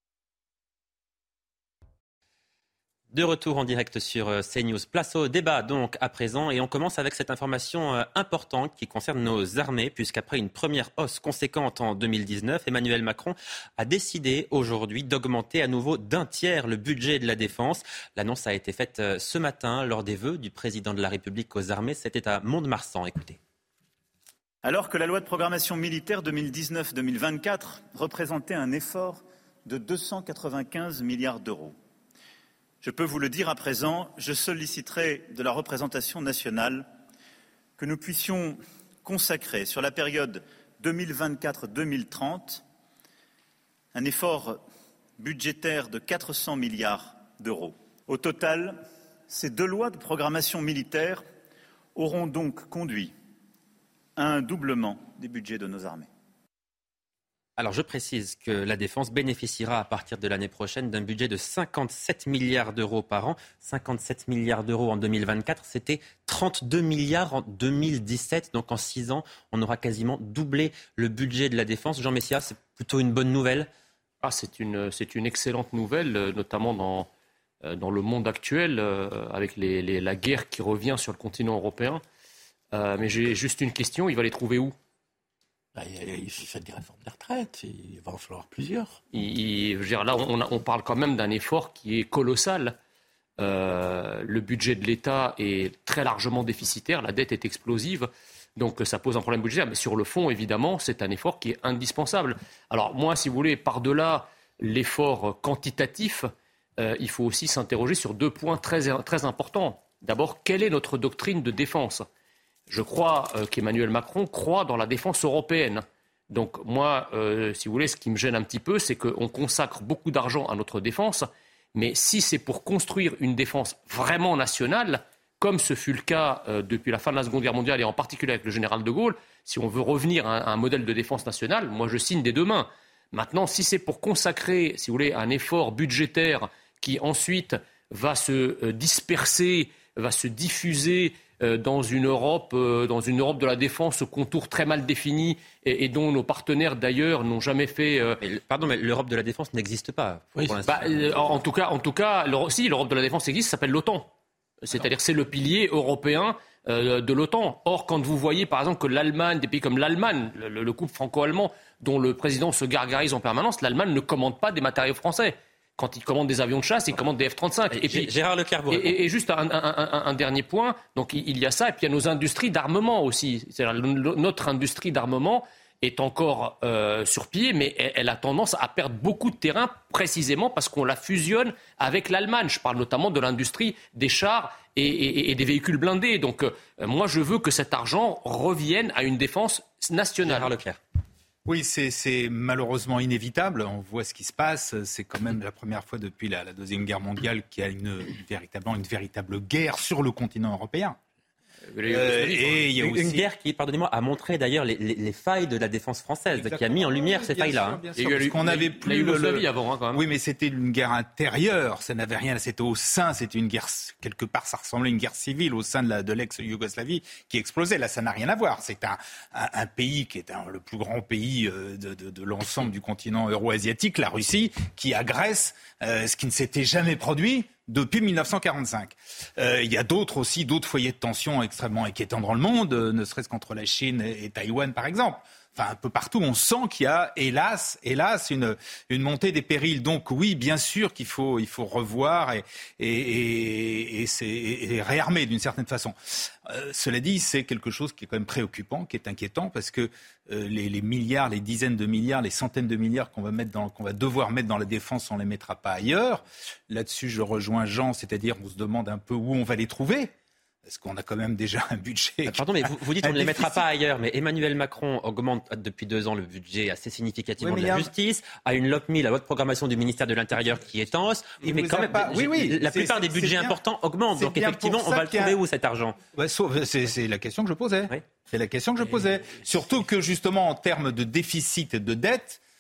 De retour en direct sur euh, CNews. Place au débat donc à présent et on commence avec cette information euh, importante qui concerne nos armées puisqu'après une première hausse conséquente en 2019, Emmanuel Macron a décidé aujourd'hui d'augmenter à nouveau d'un tiers le budget de la défense. L'annonce a été faite euh, ce matin lors des vœux du président de la République aux armées. C'était à Mont-de-Marsan. Écoutez. Alors que la loi de programmation militaire 2019-2024 représentait un effort de 295 milliards d'euros je peux vous le dire à présent, je solliciterai de la représentation nationale que nous puissions consacrer sur la période 2024-2030 un effort budgétaire de 400 milliards d'euros. Au total, ces deux lois de programmation militaire auront donc conduit à un doublement des budgets de nos armées. Alors je précise que la défense bénéficiera à partir de l'année prochaine d'un budget de 57 milliards d'euros par an. 57 milliards d'euros en 2024, c'était 32 milliards en 2017. Donc en six ans, on aura quasiment doublé le budget de la défense. Jean Messia, c'est plutôt une bonne nouvelle? Ah, C'est une, excellente nouvelle, euh, notamment dans, euh, dans le monde actuel, euh, avec la guerre qui revient sur le continent européen. mais j'ai juste une question, il va les trouver où? Bah, il fait des réformes des retraites, il va en falloir plusieurs. Là, on, parle quand même d'un effort qui est colossal. Euh, le budget de l'État est très largement déficitaire, la dette est explosive, donc ça pose un problème budgétaire. Mais sur le fond, évidemment, c'est un effort qui est indispensable. Alors moi, si vous voulez, par-delà l'effort quantitatif, euh, il faut aussi s'interroger sur deux points très importants. D'abord, quelle est notre doctrine de défense? Je crois euh, qu'Emmanuel Macron croit dans la défense européenne. Donc moi, euh, si vous voulez, ce qui me gêne un petit peu, c'est qu'on consacre beaucoup d'argent à notre défense, mais si c'est pour construire une défense vraiment nationale, comme ce fut le cas depuis la fin de la Seconde Guerre mondiale et en particulier avec le général de Gaulle, si on veut revenir à un modèle de défense nationale, moi je signe des deux mains. Maintenant, si c'est pour consacrer, si vous voulez, un effort budgétaire qui ensuite va se euh, disperser, va se diffuser euh, dans une Europe, euh, dans une Europe de la défense au contour très mal défini et, dont nos partenaires d'ailleurs n'ont jamais fait. pardon, mais l'Europe de la défense n'existe pas. Bah, en, tout cas, en tout cas, si l'Europe de la défense existe, ça s'appelle l'OTAN. C'est-à-dire c'est le pilier européen de l'OTAN. Or, quand vous voyez par exemple que l'Allemagne, des pays comme l'Allemagne, le couple franco-allemand, dont le président se gargarise en permanence, l'Allemagne ne commande pas des matériaux français. Quand il commande des avions de chasse, il commande des F-35. Et, puis, Gérard Leclerc, et, et, juste un, dernier point. Donc, il y a ça, et puis il y a nos industries d'armement aussi. Notre industrie d'armement est encore euh, sur pied, mais elle, a tendance à perdre beaucoup de terrain précisément parce qu'on la fusionne avec l'Allemagne. Je parle notamment de l'industrie des chars et, des véhicules blindés. Donc, euh, moi, je veux que cet argent revienne à une défense nationale. Gérard Leclerc. Oui, c'est malheureusement inévitable. On voit ce qui se passe. C'est quand même la première fois depuis la, Deuxième Guerre mondiale qu'il y a une, véritablement une véritable guerre sur le continent européen. Euh, et il y a aussi... Une guerre qui, pardonnez-moi, a montré d'ailleurs les, failles de la défense française, qui a mis en lumière ces failles-là. Hein. qu'on avait plus le, avant, hein, quand même. Oui, mais c'était une guerre intérieure. Ça n'avait rien. C'était au sein. C'était une guerre quelque part. Ça ressemblait à une guerre civile au sein de, de l'ex-Yougoslavie qui explosait. Là, ça n'a rien à voir. C'est un, un, pays qui est le plus grand pays euh, de, de, de l'ensemble du continent euro-asiatique, la Russie, qui agresse, euh, ce qui ne s'était jamais produit depuis 1945. Euh, il y a d'autres aussi, d'autres foyers de tension extrêmement inquiétants dans le monde, euh, ne serait-ce qu'entre la Chine et, Taïwan, par exemple. Enfin, un peu partout, on sent qu'il y a, hélas, hélas, une, une montée des périls. Donc oui, bien sûr qu'il faut, il faut revoir et, et, et, et réarmer d'une certaine façon. Euh, cela dit, c'est quelque chose qui est quand même préoccupant, qui est inquiétant, parce que euh, les, milliards, les dizaines de milliards, les centaines de milliards qu'on va, mettre dans, qu'on va devoir mettre dans la défense, on ne les mettra pas ailleurs. Là-dessus, je rejoins Jean, c'est-à-dire on se demande un peu où on va les trouver. Parce qu'on a quand même déjà un budget. Ah, pardon, mais vous, dites qu'on ne les mettra pas ailleurs, mais Emmanuel Macron augmente depuis deux ans le budget assez significativement de la justice, a une LOPMI, la loi de programmation du ministère de l'Intérieur, qui est en hausse. mais quand même, oui, oui, la plupart des budgets importants augmentent. Donc effectivement, on va le trouver où cet argent? C'est la question que je posais. C'est la question que je posais. Surtout que justement, en termes de déficit et de dette,